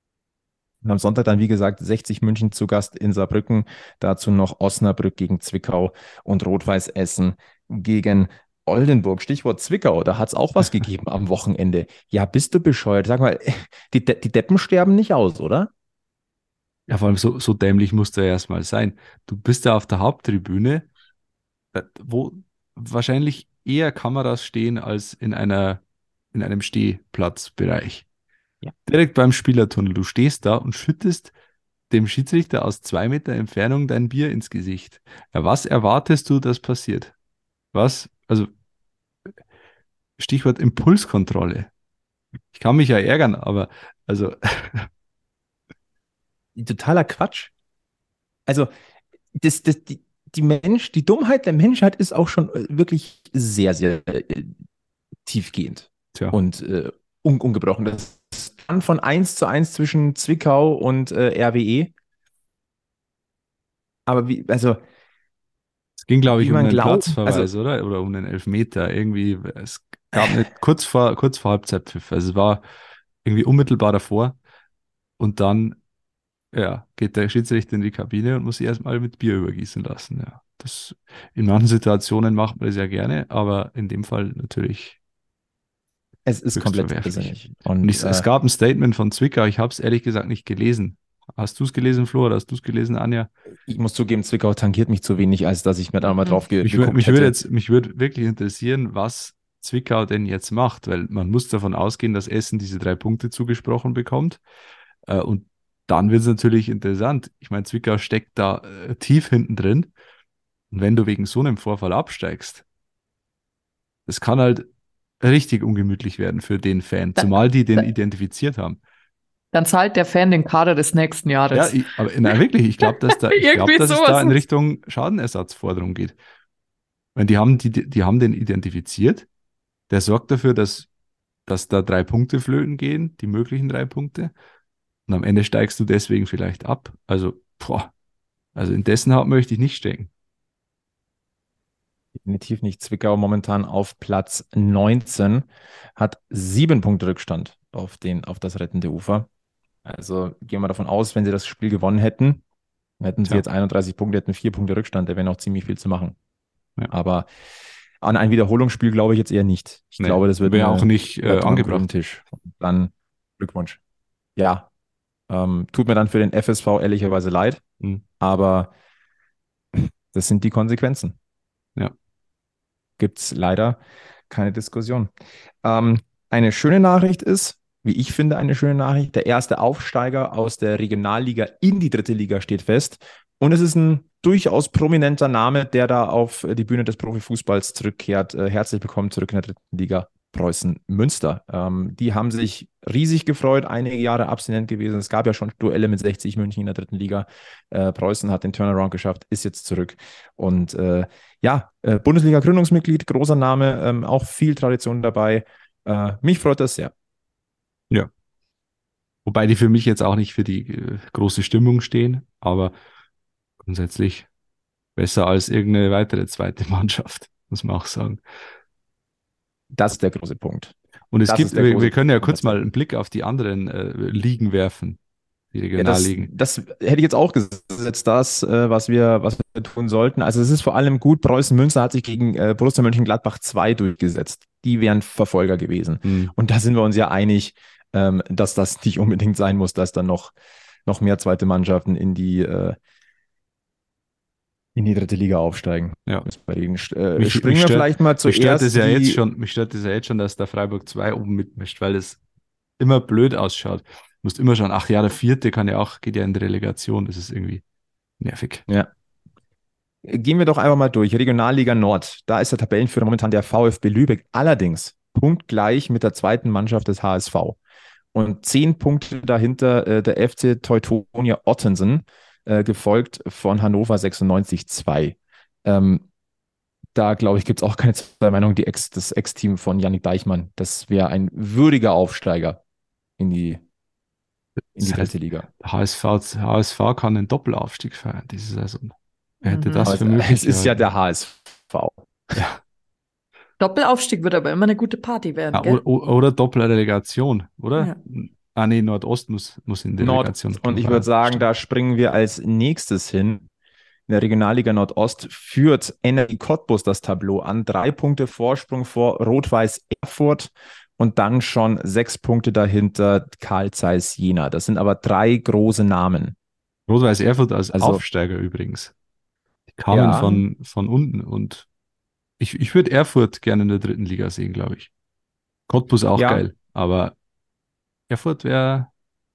Und am Sonntag dann, wie gesagt, 60 München zu Gast in Saarbrücken. Dazu noch Osnabrück gegen Zwickau und Rot-Weiß Essen gegen Oldenburg. Stichwort Zwickau, da hat es auch was gegeben am Wochenende. Ja, bist du bescheuert? Sag mal, die, De die Deppen sterben nicht aus, oder? Ja, vor allem so, so dämlich musst du ja erstmal sein. Du bist da auf der Haupttribüne, äh, wo wahrscheinlich eher Kameras stehen als in einer, in einem Stehplatzbereich. Ja. Direkt beim Spielertunnel. Du stehst da und schüttest dem Schiedsrichter aus zwei Meter Entfernung dein Bier ins Gesicht. Ja, was erwartest du, dass passiert? Was, also Stichwort Impulskontrolle. Ich kann mich ja ärgern, aber also totaler Quatsch. Also, das, das, die, die Mensch, die Dummheit der Menschheit ist auch schon äh, wirklich sehr, sehr äh, tiefgehend Tja. und äh, un ungebrochen. Das dann von 1 zu 1 zwischen Zwickau und äh, RWE. Aber wie, also, es ging, glaube ich, um einen glaubt, Platzverweis, also- oder? Oder um einen Elfmeter. Irgendwie, es gab eine kurz vor, kurz vor Halbzeitpfiff. Also es war irgendwie unmittelbar davor. Und dann, ja, geht der Schiedsrichter in die Kabine und muss sich erstmal mit Bier übergießen lassen. Ja. Das, in manchen Situationen macht man das ja gerne, aber in dem Fall natürlich es ist komplett verwerflich. irrsinnig. Und, Und ich, äh, es gab ein Statement von Zwickau, ich habe es ehrlich gesagt nicht gelesen. Hast du es gelesen, Flo, oder hast du es gelesen, Anja? ich muss zugeben, Zwickau tangiert mich zu wenig, als dass ich mir da mal drauf ge Mich, geguckt mich hätte. würde jetzt, mich würde wirklich interessieren, was Zwickau denn jetzt macht, weil man muss davon ausgehen, dass Essen diese drei Punkte zugesprochen bekommt. Äh, und dann wird es natürlich interessant. Ich meine, Zwickau steckt da äh, tief hinten drin. Und wenn du wegen so einem Vorfall absteigst, das kann halt richtig ungemütlich werden für den Fan, Da- zumal die den da- identifiziert haben. Dann zahlt der Fan den Kader des nächsten Ja, Jahres. ich, aber nein, wirklich, ich glaube, dass, da, ich glaub, dass es da in Richtung Schadenersatzforderung geht. Weil die haben, die, die haben den identifiziert, der sorgt dafür, dass, dass da drei Punkte flöten gehen, die möglichen drei Punkte. Und am Ende steigst du deswegen vielleicht ab. Also, boah, also in dessen Haut möchte ich nicht stecken. Definitiv nicht. Zwickau momentan auf Platz 19, hat sieben Punkte Rückstand auf, den, auf das rettende Ufer. Also gehen wir davon aus, wenn sie das Spiel gewonnen hätten, hätten sie Tja. jetzt 31 Punkte, hätten vier Punkte Rückstand, da wäre noch ziemlich viel zu machen. Ja. Aber an ein Wiederholungsspiel glaube ich jetzt eher nicht. Ich Nee, glaube, das wird wäre auch nicht äh, angebracht. Tisch. Und dann Glückwunsch. Ja, ähm, tut mir dann für den FSV ehrlicherweise leid, Mhm. aber das sind die Konsequenzen. Ja. Gibt es leider keine Diskussion. Ähm, eine schöne Nachricht ist, wie ich finde, eine schöne Nachricht. Der erste Aufsteiger aus der Regionalliga in die dritte Liga steht fest. Und es ist ein durchaus prominenter Name, der da auf die Bühne des Profifußballs zurückkehrt. Äh, herzlich willkommen zurück in der dritten Liga. Preußen Münster. Ähm, die haben sich riesig gefreut, einige Jahre abstinent gewesen. Es gab ja schon Duelle mit 60 München in der dritten Liga. Äh, Preußen hat den Turnaround geschafft, ist jetzt zurück. Und äh, ja, äh, Bundesliga-Gründungsmitglied, großer Name, ähm, auch viel Tradition dabei. Äh, mich freut das sehr. Wobei die für mich jetzt auch nicht für die äh, große Stimmung stehen, aber grundsätzlich besser als irgendeine weitere zweite Mannschaft, muss man auch sagen. Das ist der große Punkt. Und es Das gibt, wir, wir können ja kurz mal einen Blick auf die anderen äh, Ligen werfen, die Ja, das, Regionalligen. das hätte ich jetzt auch gesetzt, das, äh, was, wir, was wir tun sollten. Also es ist vor allem gut, Preußen Münster hat sich gegen äh, Borussia Mönchengladbach 2 durchgesetzt. Die wären Verfolger gewesen. Hm. Und da sind wir uns ja einig, ähm, dass das nicht unbedingt sein muss, dass dann noch, noch mehr zweite Mannschaften in die, äh, in die dritte Liga aufsteigen. Ja. Bei denen, äh, Mich- springen mich wir stört- vielleicht mal Mich stört zuerst. es ja die, jetzt schon, mich stört es ja jetzt schon, dass da Freiburg 2 oben mitmischt, weil es immer blöd ausschaut. Du musst immer schauen, ach ja, der vierte kann ja auch, geht ja in die Relegation, das ist irgendwie nervig. Gehen wir doch einfach mal durch. Regionalliga Nord. Da ist der Tabellenführer momentan der VfB Lübeck. Allerdings punktgleich mit der zweiten Mannschaft des HSV. Und zehn Punkte dahinter äh, der FC Teutonia Ottensen, äh, gefolgt von Hannover 96 2. Ähm, da glaube ich, gibt es auch keine zwei Meinungen. Die Ex, das Ex-Team von Yannick Deichmann, das wäre ein würdiger Aufsteiger in die, in die dritte Liga. HSV, HSV kann einen Doppelaufstieg feiern diese Saison. Wer hätte Mhm. das für es, möglich es ist ja der HSV. Ja. Doppelaufstieg wird aber immer eine gute Party werden, o- oder Doppelrelegation, oder? Ja. Ah, nee, Nordost muss, muss in die Nord. Und ich würde sagen, da springen wir als nächstes hin. In der Regionalliga Nordost führt Energie Cottbus das Tableau an. Drei Punkte Vorsprung vor Rot-Weiß Erfurt und dann schon sechs Punkte dahinter Karl Zeiss Jena. Das sind aber drei große Namen. Rot-Weiß Erfurt als Also- Aufsteiger übrigens. Die kamen Ja. von, von unten und ich, ich würde Erfurt gerne in der dritten Liga sehen, glaube ich. Cottbus auch Ja. geil, aber Erfurt wäre